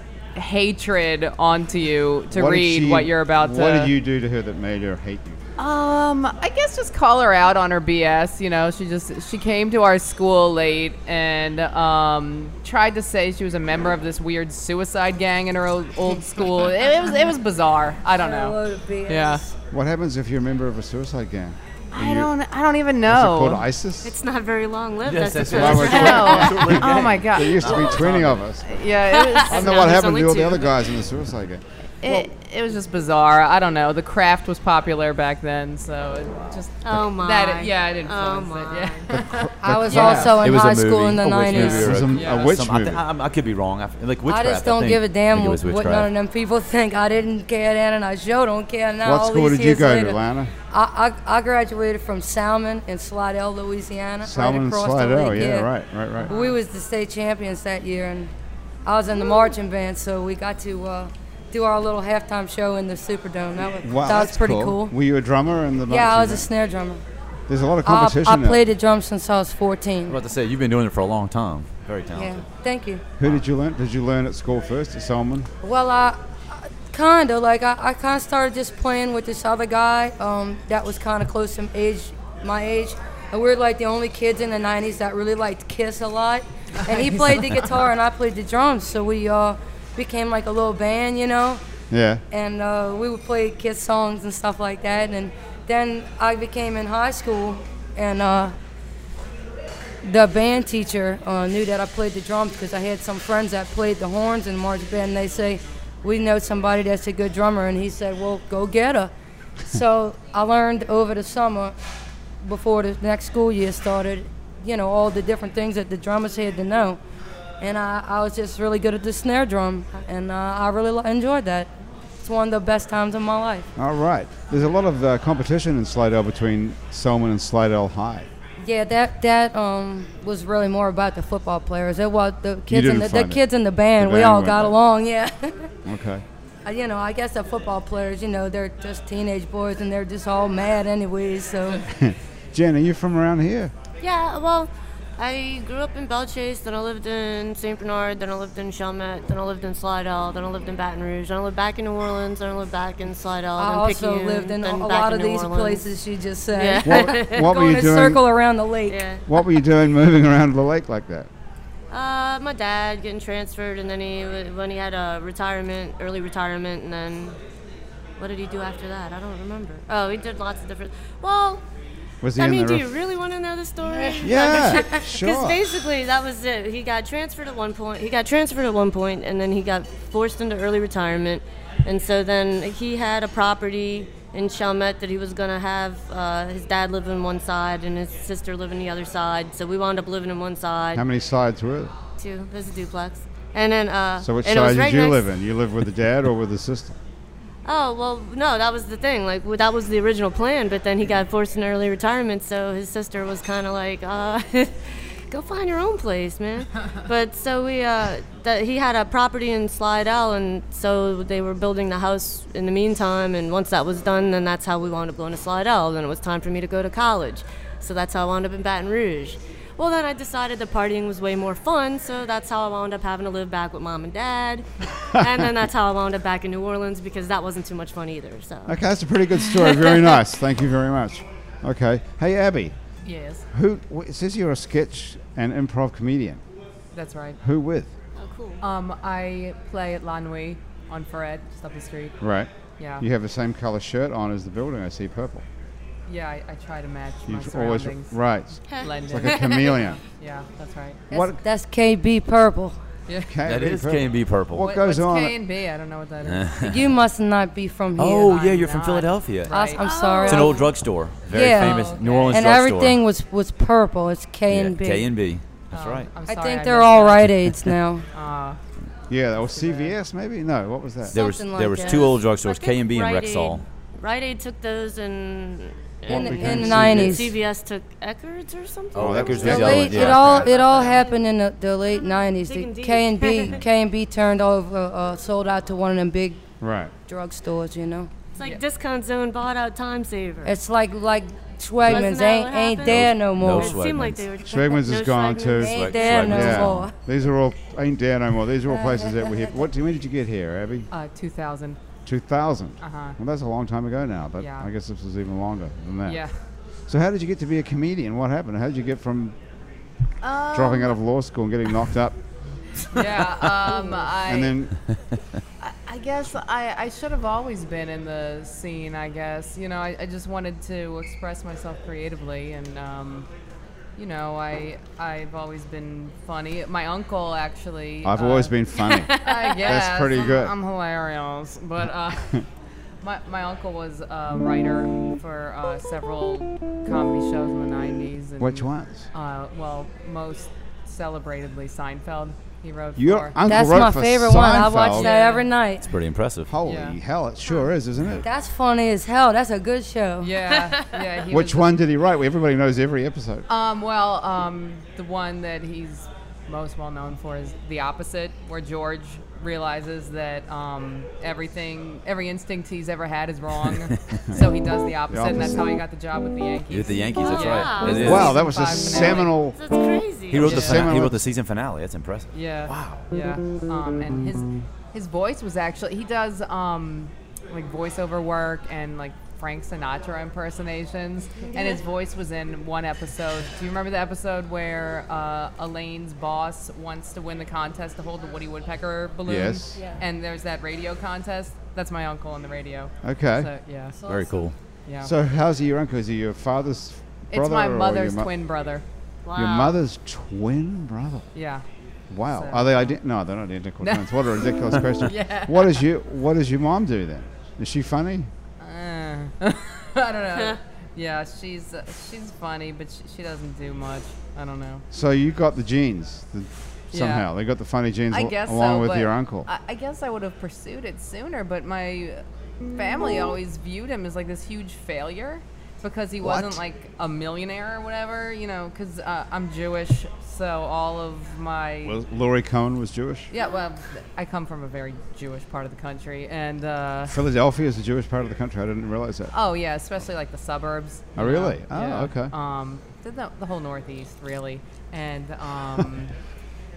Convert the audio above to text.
hatred onto you to What did read she- what you're about to? What did you do to her that made her hate you? Um, I guess just call her out on her BS. You know, she just she came to our school late and um, tried to say she was a member of this weird suicide gang in her old, old school. it, it was it was bizarre. I don't know. Yeah. What happens if you're a member of a suicide gang? Are I you- don't I don't even Is it called know. ISIS? It's not very long lived, Yes, I that's Why suppose. would- No. oh my There god. used to be 20 of us. Yeah. It was, I don't know Now what there's happened only to all the two. other guys in the suicide gang. it, it was just bizarre. I don't know. The craft was popular back then, so it just Oh my. that it, yeah, it influenced Oh it. my. Yeah. I was Yeah. also It in was a high school movie. in the A witch movie It or 90s. was a, Yeah. a witch Some- I, movie. thi- I, I could be wrong. I, f- like I witchcraft. just don't think. give a I damn think it what, was what witchcraft. none of them people think. I didn't care then, and I sure don't care now. What Oh, all school these did you years go later. to, Lana? I, I, I graduated from Salmon in Slidell, Louisiana. Salmon right and across Slidell. The lake, yeah, right, right, right. We was the state champions that year, and I was in the marching band, so we got to uh, do our little halftime show in the Superdome. That was, Wow, that was that's pretty cool. cool. Were you a drummer in the Yeah, I was marching a snare drummer. band? There's a lot of I, competition. I now. played the drums since I was I 14. was about to say you've been doing it for a long time. Very Yeah, talented. thank you. Who did you learn? Did you learn at school first at Salmon? Well, I, I kind of like I, I kind of started just playing with this other guy um, that was kind of close to age, my age, and we were like the only kids in the '90s that really liked Kiss a lot. And he played the guitar and I played the drums, so we uh, became like a little band, you know. Yeah. And uh, we would play Kiss songs and stuff like that. And then I became in high school, and uh, the band teacher uh, knew that I played the drums because I had some friends that played the horns in March band. And they say, "We know somebody that's a good drummer," and he said, "Well, go get her." so I learned over the summer, before the next school year started, you know, all the different things that the drummers had to know, and I, I was just really good at the snare drum, and uh, I really li- enjoyed that. It's one of the best times of my life. All right. There's a lot of uh, competition in Slidell between Salmon and Slidell High. Yeah, that that um was really more about the football players. It was the kids didn't in the, the find it. kids in the band. The we band all went got up. along. Yeah, Okay. Uh, you know, I guess the football players. You know, they're just teenage boys and they're just all mad anyways. So Jen, are you from around here? Yeah, well, I grew up in Belchase, then I lived in St. Bernard, then I lived in Chalmette, then I lived in Slidell, then I lived in Baton Rouge, then I lived back in New Orleans, then I lived back in Slidell, I then also Picayune, lived in a then a back lot in of New these Orleans. places she just said. Yeah. What, what were Going you a doing? circle around the lake. Yeah. What were you doing moving around the lake like that? Uh, my dad getting transferred, and then he when he had a retirement, early retirement, and then what did he do after that? I don't remember. Oh, he did lots of different. Well, Was he I in mean, the do ref- you really want to know the story? Yeah, Because sure. basically that was it. He got transferred at one point. He got transferred at one point, and then he got forced into early retirement. And so then he had a property in Chalmette that he was gonna have. Uh, his dad living on one side and his sister living the other side. So we wound up living on one side How many sides were there? too. There's a duplex. And then uh, So which and it side was did right you next- live in? You live with the dad or with the sister? Oh well, no, that was the thing. Like well, that was the original plan, but then he got forced into early retirement, so his sister was kind of like, uh, "Go find your own place, man." but so we, uh, that he had a property in Slidell, and so they were building the house in the meantime. And once that was done, then that's how we wound up going to Slidell. Then it was time for me to go to college, so that's how I wound up in Baton Rouge. Well, then I decided that partying was way more fun, so that's how I wound up having to live back with mom and dad. and then that's how I wound up back in New Orleans because that wasn't too much fun either. So Okay, that's a pretty good story. Very nice. Thank you very much. Okay. Hey, Abby, Yes, who wh- it says you're a sketch and improv comedian. that's right. Who with? oh, cool. Um, I play at La Nuit on Ferret, just up the street. Right. Yeah. You have the same color shirt on as the building. I see purple. Yeah, I, I try to match my You've always surroundings. right. Blend Like in. a chameleon. yeah, that's right. That's, What- that's KB Purple. Can That be is purple. KB Purple. What goes What's on? K and B? I don't know what that is. You must not be from here. Oh yeah, I'm you're from not. Philadelphia. I, Right. am sorry. It's an old drugstore, very Yeah. famous New Orleans and drugstore. everything was, was purple. It's K Yeah, and B. I K and B. That's Um, right. I'm I sorry, think they're missed all that. Rite Aids now. Uh, Yeah, or CVS maybe? No, what was that? There was something like there was that. two old drugstores, There's K and B and Rexall. Rite Aid took those, and What in, the- became in the CVS? nineties. CVS took Eckerd's or something. Oh, that Eckerd's was was The the yellow. late, yeah. it all it all happened in the, the late nineties. Big The and K and deep. B K and B turned over, uh, sold out to one of them big Right. drugstores. You know, It's like Discount Zone bought out Time Saver. it's like like Schwegmans Wasn't that ain't what ain't happened? there no more. it Schwe- seemed like Schwegmans. they were. Schwegmans is No gone Schwegmans. too. ain't Schwe- there no Schwegmans. yeah. more. These are all ain't there no more. These are all places that were here. What? When did you get here, Abby? uh, 2000. 2000. Uh-huh. Well, that's a long time ago now, but Yeah. I guess this was even longer than that. Yeah. So how did you get to be a comedian? What happened? How did you get from dropping out of law school and getting knocked up, Yeah. Um, I, and then I guess I, I should have always been in the scene, I guess. You know, I, I just wanted to express myself creatively and, um, you know, I, I've always been funny. My uncle actually. I've uh, always been funny. I guess. pretty I'm, good. I'm hilarious, but uh, my my uncle was a writer for uh, several comedy shows in the '90s. And, Which ones? Uh, well, most celebratedly Seinfeld. He wrote Your for. uncle That's wrote my for favorite one. I watch Seinfeld. that Yeah. every night. Pretty impressive. Holy Yeah. hell, it sure is, isn't it? That's funny as hell. That's a good show. yeah, yeah. He Which was one did he write? Well, Everybody knows every episode. Um, well, um, the one that he's most well known for is The Opposite, where George realizes that um, everything, every instinct he's ever had is wrong. so he does the opposite, and that's how he got the job with the Yankees. You're at the Yankees. That's Yeah. right. It is. wow, that was a Five minutes. seminal. That's crazy. He wrote the Yeah. fina- he Similar- wrote the season finale. That's impressive. Yeah. Wow. Yeah. Um, and his his voice was actually he does um, like voiceover work and like Frank Sinatra impersonations, and his voice was in one episode. Do you remember the episode where uh, Elaine's boss wants to win the contest to hold the Woody Woodpecker balloon? Yes. Yeah. And there's that radio contest. That's my uncle on the radio. Okay. So yeah. Very cool. Yeah. So how's he your uncle? Is he your father's brother? it's my or your mother's mo- twin brother. wow. Your mother's twin brother. Yeah. Wow. So- Are they ident? No, they're not identical twins. What a ridiculous question. What does your What does your mom do then? Is she funny? Uh, I don't know. yeah, she's uh, she's funny, but she, she doesn't do much. I don't know. So you got the genes the, Yeah. somehow. They got the funny genes I al- guess along so, with but your uncle. I, I guess I would have pursued it sooner, but my family always viewed him as like this huge failure. because he What? wasn't like a millionaire or whatever, you know, because uh, I'm Jewish, so all of my Well, Laurie Cohen was Jewish. yeah, well, I come from a very Jewish part of the country, and uh, Philadelphia is a Jewish part of the country. I didn't realize that. oh yeah, especially like the suburbs. Oh, you know, really? Oh, yeah. okay. Um, the, the, the whole Northeast really, and um,